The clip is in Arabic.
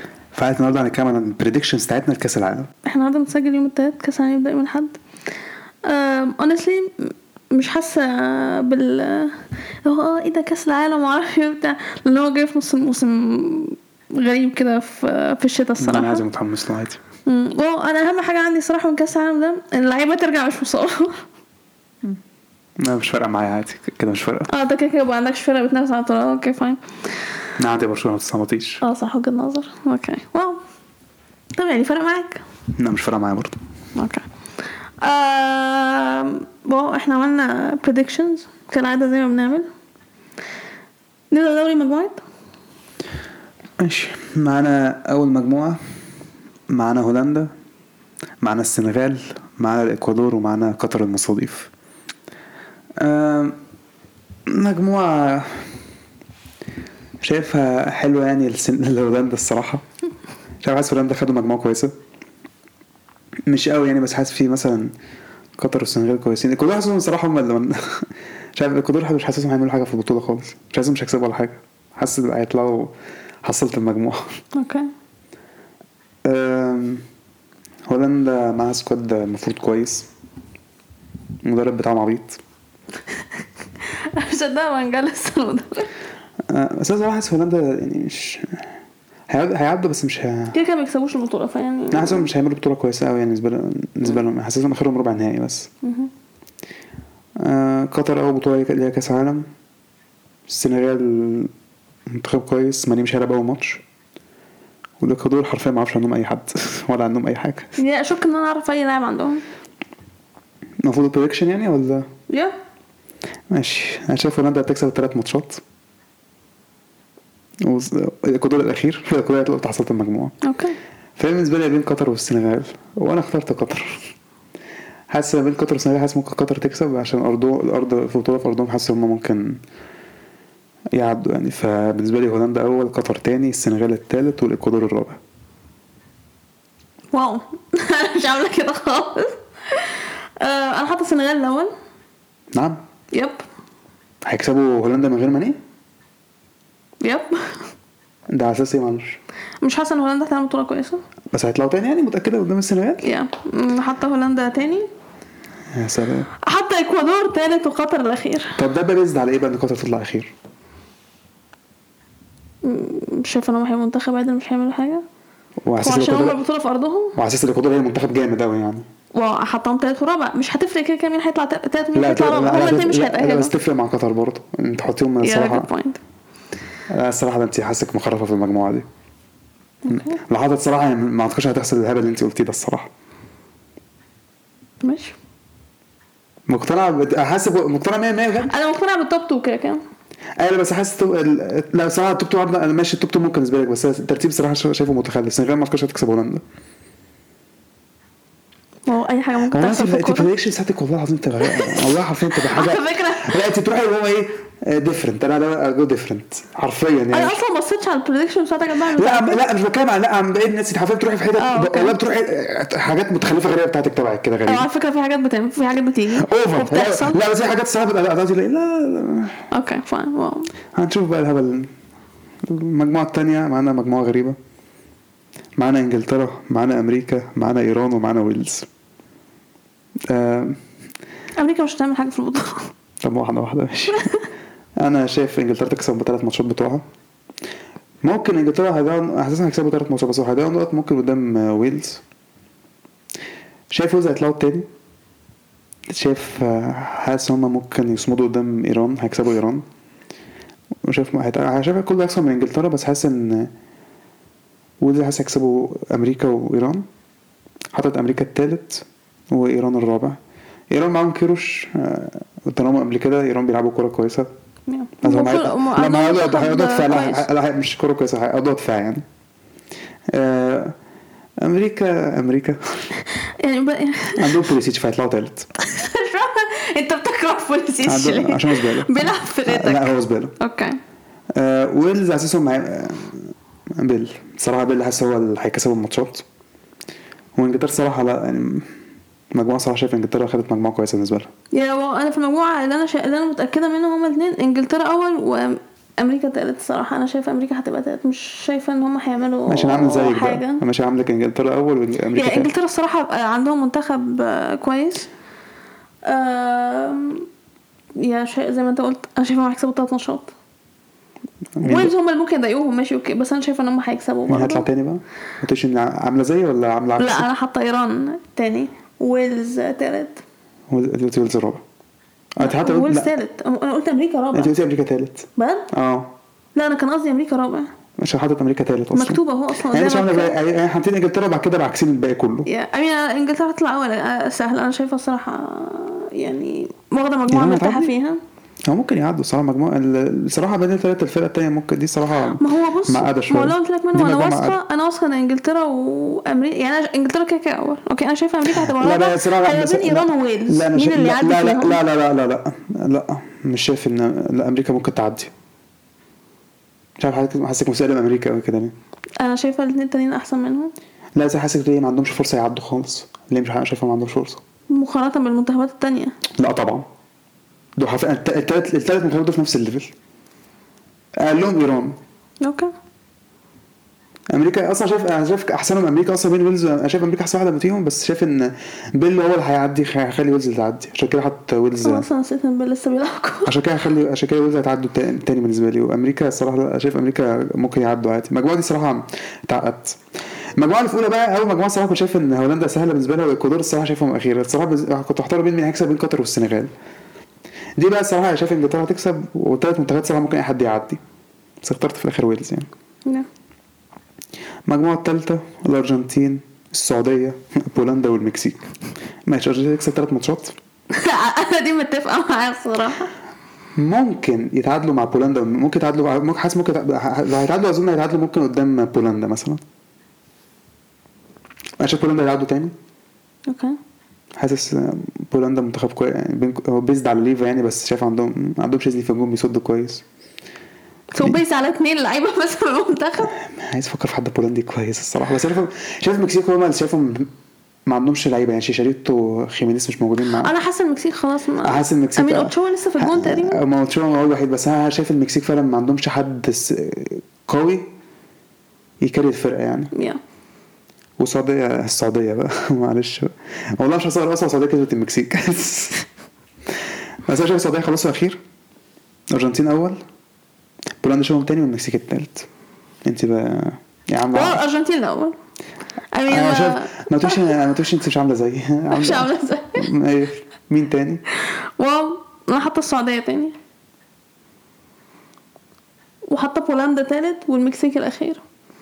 في حلقه النهارده هنتكلم عن البريدكشنز بتاعتنا لكأس العالم. إحنا النهارده بنسجل يوم التلات كأس العالم يبدأ يوم الأحد. اونستلي مش حاسة بال هو آه إيه ده كأس العالم معرفش إيه بتاع لأن هو جاي في نص الموسم غريب كده في في الشتاء الصراحه أنا عايز متحمس له عادي. أنا أهم حاجة عندي صراحة من كأس العالم ده إن اللعيبة ترجع مش مصابه لا مش فارقة معايا عادي. كده مش فارقة. آه ده كده كده ما عندكش فرقة بتنافس على البطولة. أوكي فاين أنا عندي برشلونة ما تتصنطيش آه صح وجهة نظر. أوكي. واو. طب يعني فرق معاك؟ لا مش فارقة معايا برضه. أوكي. واو إحنا عملنا predictions. كالعادة زي ما بنعمل. نبدأ دوري مجموعات ماشي. معانا أول مجموعة معانا هولندا معانا السنغال معانا الإكوادور ومعانا قطر المستضيف آم، مجموعة شايفها حلوة يعني لهولندا الصراحة. شايف حاسس هولندا خدوا مجموعة كويسة؟ مش قوي يعني بس حاسس في مثلا قطر والسنغال كويسين. الاكوادور حاسسهم الصراحه هم اللي من... مش عارف الاكوادور مش حاسسهم هيعملوا حاجة في البطولة خالص. مش حاسسهم مش هيكسبوا ولا حاجة. حاسس هيطلعوا حصلت المجموعة. أوكي. هولندا معاها سكواد المفروض كويس. المدرب بتاعهم عبيط. مصدقة فانجال لسه المدرب. أه، بس أنا صراحة هولندا يعني مش هيعدوا بس مش ه... كده كده ما بيكسبوش البطولة فيعني أنا حاسسهم مش هيعملوا بطولة كويسة قوي يعني بالنسبة لهم بالنسبة لهم. حاسسهم آخرهم ربع نهائي بس. أه، قطر أول بطولة ليها كأس عالم. السنغال منتخب كويس. ماني مش هيلعب أول ماتش. والاكوادور حرفيا ما أعرفش عنهم أي حد ولا عندهم أي حاجة. يا اشك إن أنا أعرف أي لاعب عندهم. المفروض البريدكشن يعني ولا؟ يا ماشي. أنا شايف هولندا هتكسب الثلاث ماتشات. وز- الاكوادور الأخير الاكوادور هتبقى تحصلت المجموعة. أوكي. فبالنسبه لي بين قطر والسنغال وأنا اخترت قطر. حاسس بين قطر والسنغال حاسس ممكن قطر تكسب عشان ارضه الأرض في البطولة في أرضهم حاسس هم ممكن يعدوا يعني. فبالنسبة لي هولندا أول قطر تاني السنغال الثالث والإكوادور الرابع. واو. مش عاملة كده خالص. آه، أنا حاطة السنغال الأول. نعم. يب. هيكسبوا هولندا من غير ماني؟ يب. ده على أساس إيه معلش. مش حاسة إن هولندا هتعمل بطولة كويسة؟ بس هيطلعوا تاني يعني؟ متأكدة قدام السنغال؟ يا حاطة هولندا تاني. يا سلام. حتى إكوادور تالت وقطر الأخير. طب ده بيزد على إيه بقى إن قطر تطلع أخير؟ مش شايفة إن هم هيبقوا منتخب عادل مش هيعملوا حاجة؟ وعشان هم البطوله في أرضهم؟ وعلى أساس الاكوادور هي منتخب جامد قوي يعني. وحطهم تالت ورابع. مش هتفرق كده كده مين هيطلع تالت لا هيطلع رابع. هم لا الاثنين مش لا هيتاهلوا بس تفرق مع قطر برضه. انت تحطيهم الصراحه بوينت لا الصراحة انت حاسك مخرفة في المجموعة دي. لو حضرتك الصراحه يعني ما أعتقدش هتحصل الهبل اللي انت قلتيه ده الصراحة. ماشي. مقتنع بت... حاسس مقتنع 100 100 بجد؟ أنا مقتنعة بالتوب 2 كده كده. أيوه بس حاسس. لا الصراحه التوب 2 عندنا أنا ماشي التوب 2 ممكن بالنسبة لك بس الترتيب الصراحه شا- شايفه متخلف السنغال ما أعتقدش هتكسب هولندا. ما هو أي حاجة ممكن تحصل في انت الكوره بريدكشن بتاعتك والله العظيم تبقى والله حرفيا تبقى حاجة على فكرة. لا أنت تروحي اللي هو إيه ديفرنت أنا ده جو ديفرنت حرفيا يعني. أنا أصلا ما بصيتش على البريدكشن بتاعتك ما لا. لا مش بتكلم عن لا عن باقي الناس. أنت حرفيا بتروحي في حتت آه،. والله بتروحي حاجات متخلفة غريبة بتاعتك تبعك كده غريبة. على فكرة في حاجات بتعمل في حاجات بتيجي. اوفر لا, بس في حاجات الصراحه بتبقى لا لا لا لا. أوكي فاين هنشوف بقى الهبل. المجموعة الثانية معانا مجموعة غريبة. معانا إنجلترا معانا أمريكا معانا إيران ومعانا ويلز. آه أمريكا مش هتعمل حاجة في البطوله طب واحدة واحدة ماشي. أنا شايف إنجلترا تكسب بثلاث ماتشات بتوعها. ممكن إنجلترا هيضيعوا أساسا هيكسبوا ثلاث ماتشات بس هيضيعوا نقط ممكن قدام ويلز. شايف ويلز هيطلعوا التاني؟ شايف آه، حاسس إن هم ممكن يصمدوا قدام إيران هيكسبوا إيران. وشايف شايف الكل هيخسر من إنجلترا بس حاسس إن حاسس هيكسبوا أمريكا وإيران. حاطط أمريكا التالت وإيران الرابع. إيران معاهم كيروش آه، طالما قبل كده إيران بيلعبوا كوره كويسة. هي- لما هيقعدوا دفاع مش كوره كويسة هيقعدوا دفاع يعني. آه، أمريكا أمريكا. يعني ب... عندهم بوليسيتش فهيطلعوا تالت. أنت بتكره بوليسيس عنده- ليه؟ عشان هو زبالة. بيلعب فرقتك لا هو زبالة. أوكي. آه ويلز مع آه، بيل صراحة بيل حاسس هو اللي هيكسبوا الماتشات. وإنجلترا صراحة لا يعني مجموعة صراحة شايف إنجلترا خدت مجموعة كويسة بالنسبة لها. يا هو أنا في المجموعة اللي أنا شا... اللي أنا متأكدة منه هما الاثنين إنجلترا أول وأمريكا تالت الصراحه أنا شايفه أمريكا هتبقى تالت. مش شايفة إن هما هيعملوا ماشي عامل زيك حاجة. بقى ماشي عامل إنجلترا أول وامريكا يعني. إنجلترا الصراحه عندهم منتخب كويس. يا شا... زي ما أنت قلت أنا شايفه هيكسبوا ثلاث ماتشات ويلز هم اللي ممكن يضايقوهم ماشي أوكي. بس أنا شايفة إن هم هيكسبوا مين هيطلع برضه تاني بقى؟ ما تقولش عاملة زي ولا عاملة عكس؟ لا أنا حاطة إيران تاني. ويلز تالت. ويلز ويلز رابع. أنت حتى ويلز تالت. أنا قلت أمريكا رابع. أنت قلت أمريكا تالت. بجد؟ آه. لا أنا كان قصدي أمريكا رابع. مش حاطط أمريكا تالت أصلا. مكتوب أهو أصلا يعني مش قدامك. عاملة بقى- يعني حاطين إنجلترا بعد كده بعكسين الباقي كله. يا امين إنجلترا هتطلع أول. آه، سهل. أنا شايفة الصراحة يعني واخدة مجموعة مرتاحة؟ فيها. هو ممكن يعدوا الصراحه مجموعة ال- الصراحه بين الثلاثه الفرق التانية ممكن دي صراحة ما هو بص معقده ما شوية. هو قلت لك دي منه أنا. واثقه أنا واثقة إن إنجلترا وامريكا يعني أنا إنجلترا كده كده أول. أوكي أنا شايفة أمريكا هتبقى لا لا بس- بين إيران لا- وويلز. لا مين اللي لا يعدي لا لا لا لا لا لا لا لا. مش شايف إن لا أمريكا ممكن تعدي. مش عارف حاسس حاسسك مسالم أمريكا قوي كده ليه؟ أنا شايفة الاثنين التانيين أحسن منهم. لا زي حاسس ليه ما عندهمش فرصة يعدوا خالص؟ ليه مش شايفهم ما عندهمش فرصة؟ مقارنة بالمنتخبات التانية. لا طبعا. دول حرفيا التلات التلات منتخبات دول في نفس الليفل. اقلهم إيران. أوكي. أمريكا أصلا شايف أنا شايف أحسنهم. أمريكا أصلا بين ويلز أنا شايف أمريكا أحسن واحدة فيهم بس شايف إن بيل هو اللي هيعدي هيخلي ويلز اللي تعدي. عشان كده حط ويلز. أنا أصلا نسيت إن بيل لسه بيلعب. عشان كده هخلي عشان كده ويلز هيتعدوا تاني, بالنسبة لي. وأمريكا الصراحة لا شايف أمريكا ممكن يعدوا عادي. المجموعه دي صراحة اتعقدت المجموعه اللي في أولى بقى أول مجموعة الصراحه كنت شايف إن هولندا سهلة بالنسبة لها والإكوادور الصراحة شايفهم أخيرة. الصراحة بز... كنت محتار بين مين هيكسب بين قطر والسنغال. دي بقى الصراحة أنا شايف إنجلترا هتكسب والثلاث منتخبات صراحة ممكن اي حد يعدي. بس اخترت في الآخر ويلز يعني. نعم. المجموعه الثالثه الأرجنتين السعودية بولندا والمكسيك. ماشي الارجنتين تكسب ثلاث ماتشات؟ أنا دي متفقة معايا الصراحة. ممكن يتعادلوا مع بولندا. ممكن يتعادلوا ممكن حاسس ممكن لو هيتعادلوا أظن هيتعادلوا ممكن قدام بولندا مثلا. أنا شايف بولندا يتعادلوا تاني. أوكي. حاسس بولندا منتخب كويس يعني هو بيزد على ليفا يعني بس شايف عندهم عندهم شيزلي في الجون بيصد كويس. سو بيس على اثنين لعيبة بس في المنتخب؟ عايز أفكر في حد بولندي كويس الصراحة بس شايف شايف المكسيك هم اللي شايفهم ما عندهمش لعيبة يعني شيشاريتو وخيمينيز مش موجودين معاه. أنا حاسه المكسيك خلاص ما حاسس المكسيك امين اوتشوا لسه في الجون تقريبا. ما اوتشوا هو الوحيد بس أنا شايف المكسيك فعلا ما عندهمش حد قوي يكري الفرقة يعني. يا والسعوديه السعوديه بقى. معلش بقى. والله مش هصور أصلا السعوديه كسبت المكسيك. بس أنا شايف السعوديه خلصوا اخير الارجنتين أول بولندا شوفهم تاني والمكسيك التالت. أنت بقى يا عم هو الارجنتين الأول. أنا ما شايف ما تقولش ما تقولش أنت مش عاملة زيي. مش عامله إيه مين تاني؟ واو أنا حاطة السعوديه تاني. وحاطة بولندا تالت والمكسيك الأخير.